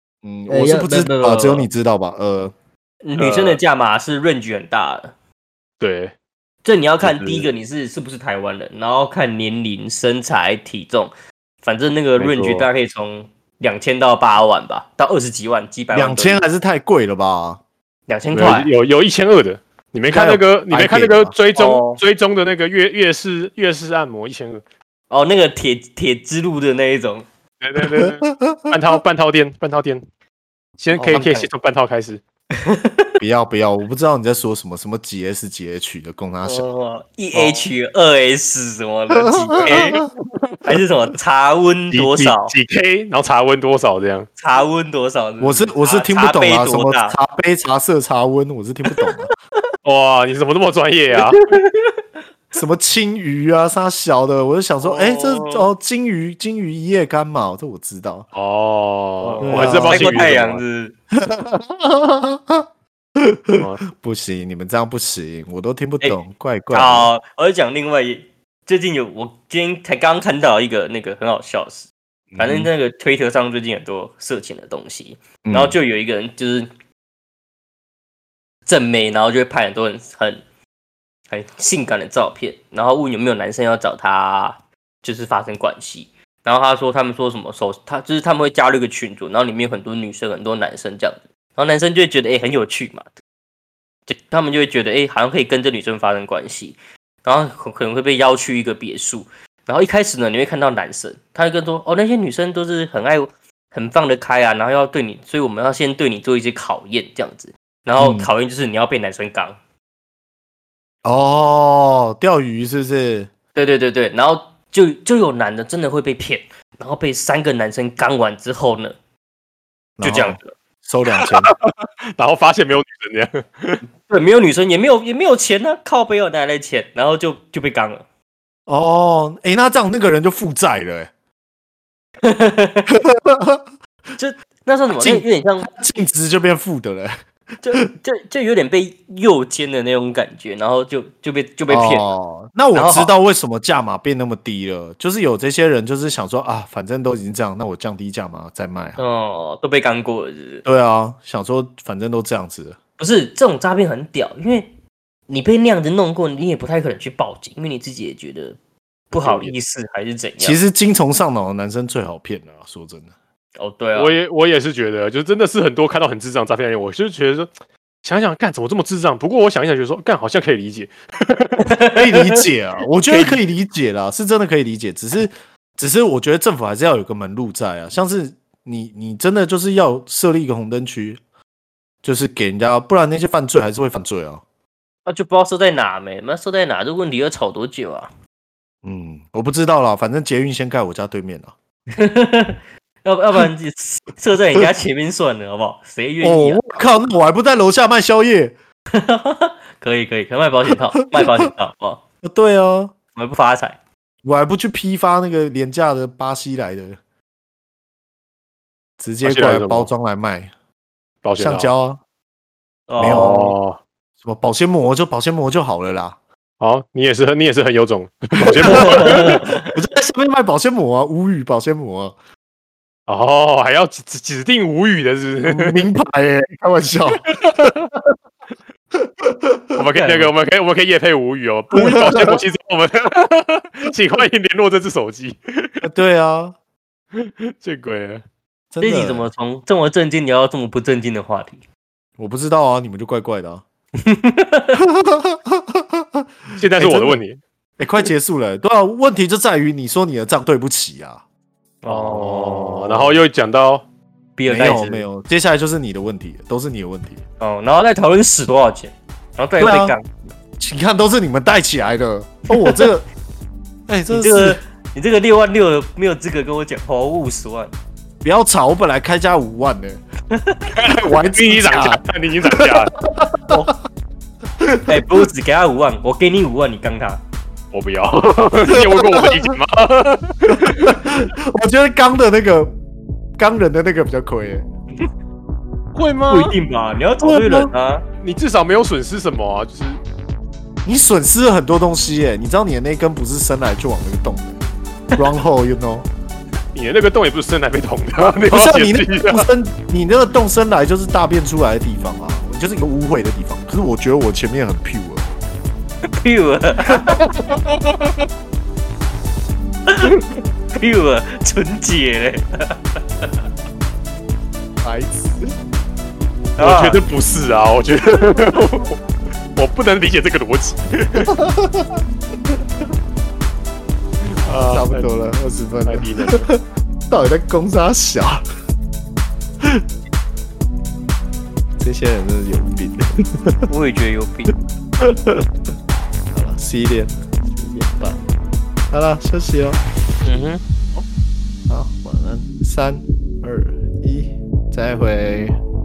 嗯，哎我是不知要道，那个只有你知道吧？呃，女生的价码是 range 很大的，对，这你要看就是第一个你是是不是台湾人，然后看年龄、身材、体重，反正那个没错 range 大概可以从两千到八万吧，到二十几万、几百万都有。两千还啊是太贵了吧？两千有块，有有一千二的，你没看那个，你没看那个追踪哦追踪的那个月月式月式按摩一千二。哦，那个铁铁之路的那一种，对对对对，半套半套店半套店，先哦可以半可以套先从半套开始。不要不要，我不知道你在说什么，什么几 S 几 H 的，供他想。哦，一 H 二 S 什么的，几 A 还是什么茶温几多少，几几 K，然后查温多少这样？茶温多少不我是我是茶听不懂茶啊，杯什多么大？茶杯、茶色、茶温，我是听不懂 啊。哇，你怎么那么专业啊？什么青鱼啊、啥小的，我就想说，哦哎、这哦，金鱼，金鱼一夜干嘛？这我知道。哦， 对哦啊我还是不知道晒姓过余太是什阳么。是哦不行，你们这样不行，我都听不懂，怪怪的。哎好，我就讲另外一最近有我今天才刚看到一个那个很好笑的事，反正那个推特上最近很多色情的东西，嗯，然后就有一个人就是正妹，然后就会拍很多很很很性感的照片，然后问有没有男生要找她，就是发生关系。然后他说，他们说什么手，他就是他们会加入一个群组，然后里面有很多女生、很多男生这样子，然后男生就会觉得哎、诶很有趣嘛，就他们就会觉得哎、诶好像可以跟这女生发生关系，然后可可能会被邀去一个别墅，然后一开始呢你会看到男生，他会跟说哦那些女生都是很爱很放得开啊，然后要对你，所以我们要先对你做一些考验这样子，然后嗯考验就是你要被男生刚，哦，钓鱼是不是？对对对对，然后就就有男的真的会被骗，然后被三个男生刚完之后呢，就这样然子后了。收 两千， 然后发现没有女生这样，对，没有女生，也没有也没有钱呢、靠背有哦哪来的钱？然后就就被刚了。哦，哎、那这样那个人就负债了、欸，那算什么？那进有点像，净值就变负的了、 就就就有点被诱奸的那种感觉，然后就就被就被骗了。哦。那然后我知道为什么价码变那么低了，就是有这些人就是想说啊，反正都已经这样，那我降低价码再卖啊。哦，都被刚过了，是不是？对啊，想说反正都这样子了，不是这种诈骗很屌，因为你被那样子弄过，你也不太可能去报警，因为你自己也觉得不好意思还是怎样。其实精虫上脑的男生最好骗了啊、说真的，哦，对啊我，也我也是觉得，就真的是很多看到很智障的诈骗案件，我就是觉得说，想想干怎么这么智障？不过我想一想，觉得说干好像可以理解，可以理解啊，我觉得可以理解啦，是真的可以理解，只是只是我觉得政府还是要有个门路在啊，像是你你真的就是要设立一个红灯区，就是给人家，不然那些犯罪还是会犯罪啊。那就不知道设在哪没，那设在哪这问题要吵多久啊？ 嗯，我不知道啦，反正捷运先盖我家对面啊了。要不要不然就设在人家前面算了，好不好？谁愿意啊？，哦我靠，那我还不在楼下卖宵夜？可以可以，可以卖保险套，卖保险套，好不好？呃对啊，我们不发财。我还不去批发那个廉价的巴西来的，直接巴西过来来的吗包装来卖，保险套橡胶啊，哦没有 哦。什么保鲜膜就保鲜膜就好了啦。好，你也是很你也是很有种，保鲜膜我就在下面卖保鲜膜啊，无语保鲜膜、啊，哦，还要指指指定无语的，是不 是？名牌耶、开玩笑，我们可以那个，我们可以我们可以夜配无语哦，不无语保鲜膜其实我们 请欢迎联络这只手机，对啊，见鬼了！这真的。欸你怎么从这么正经聊到这么不正经的话题？我不知道啊，你们就怪怪的啊。现在是我的问题哎、快结束了，对啊，问题就在于你说你的账对不起啊，哦，然后又讲到比尔没盖有茨没有，接下来就是你的问题，都是你的问题，哦，然后再讨论屎多少钱，然后再又对被啊干。你看都是你们带起来的，哦，我这个，哎、真你的这是个你这个六万六的没有资格跟我讲话，我五十万。不要吵，我本来开价五 万呢、我还自你已己经涨价讲，了，你已经涨价了，哎、不是只给他五万，我给你五万，你刚他。我不要， 你有问过我的意见吗？我觉得刚的那个刚人的那个比较亏、欸，会吗不一定吧？你要找对人啊。你至少没有损失什么啊，就是你损失了很多东西耶、你知道你的那根不是伸来就往那个洞 的，wrong hole，you know，你的那个洞也不是生来被捅的啊，你 不要像解你释那一个下洞。伸，你那个洞伸来就是大便出来的地方啊，就是一个污秽的地方。可是我觉得我前面很 pure， pure pure 啊纯洁嘞。白痴。我觉得不是啊，我觉得我我不能理解这个逻 辑。啊差不多了，二十分太了太，低能了。到底在攻杀小？ 这些人真是有病。我也觉得有病。好了，十一点，十一点半，好了，休息哦。嗯哼，好，晚安。三二一，再会。